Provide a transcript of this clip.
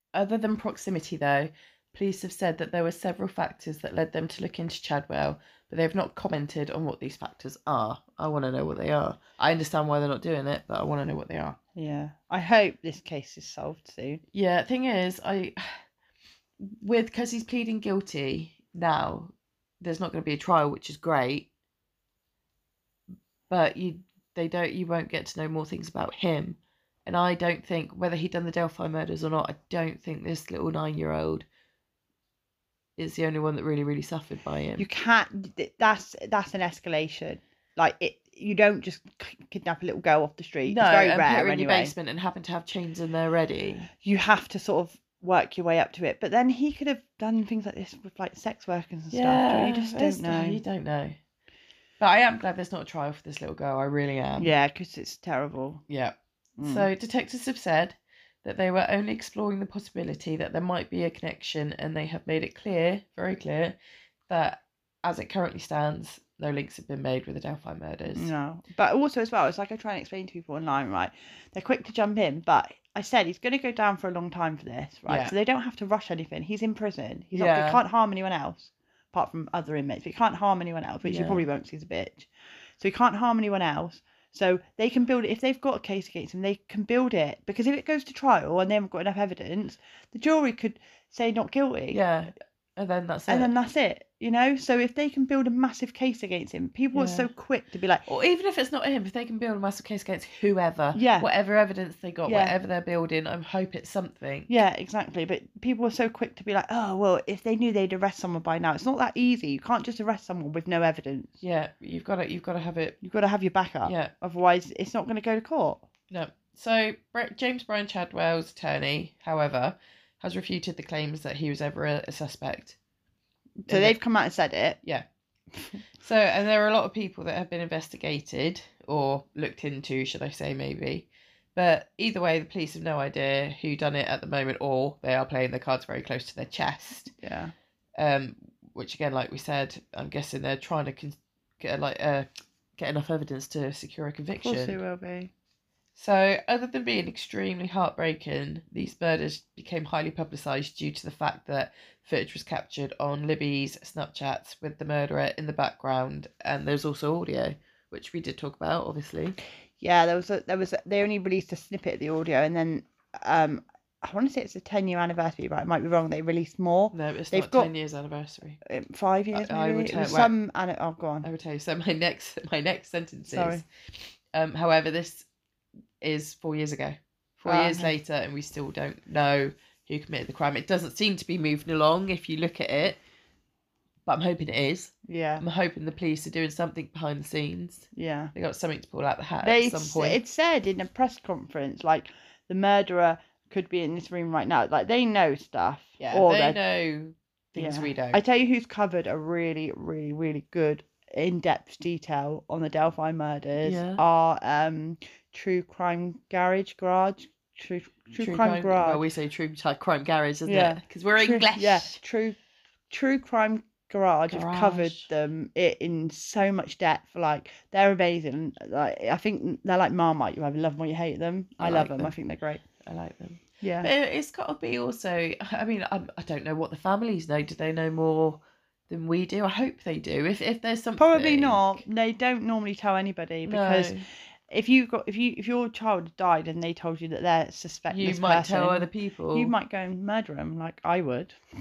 Other than proximity, though, police have said that there were several factors that led them to look into Chadwell, but they have not commented on what these factors are. I want to know what they are. I understand why they're not doing it, but I want to know what they are. yeah. I hope this case is solved soon. Yeah, thing is, I with because he's pleading guilty now, there's not going to be a trial, which is great. But you, they don't, you won't get to know more things about him. And I don't think whether he done the Delphi murders or not, I don't think this little nine-year-old is the only one that really, really suffered by him. You can't. th- That's that's an escalation. Like it. You don't just k- kidnap a little girl off the street. no, it's very and put rare her in your anyway. basement and happen to have chains in there ready. You have to sort of work your way up to it. But then he could have done things like this with like sex workers and stuff. You just there's don't no- know. You don't know. But I am glad there's not a trial for this little girl. I really am. Yeah, because it's terrible. Yeah. Mm. So detectives have said that they were only exploring the possibility that there might be a connection, and they have made it clear, very clear, that as it currently stands, no links have been made with the Delphi murders. No, but also as well, it's like I try and explain to people online, right? They're quick to jump in, but I said he's going to go down for a long time for this, right? Yeah. So they don't have to rush anything. He's in prison. He's not, Yeah. he can't harm anyone else apart from other inmates. But he can't harm anyone else, which he Yeah. probably won't. 'cause He's a bitch, so he can't harm anyone else. So they can build it if they've got a case against him. They can build it because if it goes to trial and they haven't got enough evidence, the jury could say not guilty Yeah, and then that's it. and then that's it. You know. So if they can build a massive case against him, people are Yeah. so quick to be like, or even if it's not him, if they can build a massive case against whoever, Yeah. whatever evidence they got, Yeah. whatever they're building, I hope it's something. Yeah, exactly. But people are so quick to be like, oh, well, if they knew they'd arrest someone by now, it's not that easy. You can't just arrest someone with no evidence. Yeah, you've got to, you've got to have it. You've got to have your backup. Yeah. Otherwise, it's not going to go to court. No. So Bre- James Brian Chadwell's attorney, however, has refuted the claims that he was ever a, a suspect. So And they've come out and said it. So, and there are a lot of people that have been investigated or looked into, should I say, maybe. But either way, the police have no idea who done it at the moment, or they are playing their cards very close to their chest. Yeah. Um, which again, like we said, I'm guessing they're trying to con- get like uh, get enough evidence to secure a Of course they conviction. will be. So, other than being extremely heartbreaking, these murders became highly publicised due to the fact that footage was captured on Libby's Snapchats with the murderer in the background, and there's also audio, which we did talk about, obviously. Yeah, there was a, there was a, they only released a snippet of the audio and then um I want to say it's a 10 year anniversary, but I might be wrong. They released more. No, it's They've not got- 10 years anniversary. uh, 5 years I- I maybe. would It was take- well- some anne- oh go on. I would tell you. So my next, my next sentence is, Sorry. um, however, this is four years ago. Four Ah, years okay. later, and we still don't know who committed the crime. It doesn't seem to be moving along if you look at it, but I'm hoping it is. Yeah. I'm hoping the police are doing something behind the scenes. Yeah. They got something to pull out the hat they at some s- point. it said in a press conference like the murderer could be in this room right now like they know stuff yeah, or they they're- know things yeah. we don't. i tell you who's covered a really really really good in-depth detail on the delphi murders Yeah. are um true crime garage garage True, true, crime, garage. Well, we say true ti- crime garage, isn't Yeah. it? Because we're true, English. Yeah, true, true crime garage. have covered Garage. them it in so much depth. Like they're amazing. Like I think they're like Marmite. You either love them or you hate them. I, I love like them. I them. think they're great. I like them. Yeah. But it- it's got to be also. I mean, I'm, I don't know what the families know. Do they know more than we do? I hope they do. If if there's something, Probably not. They don't normally tell anybody because No. if you got if you if your child died and they told you that they're suspect, you this might person, tell other people. You might go and murder them, like I would.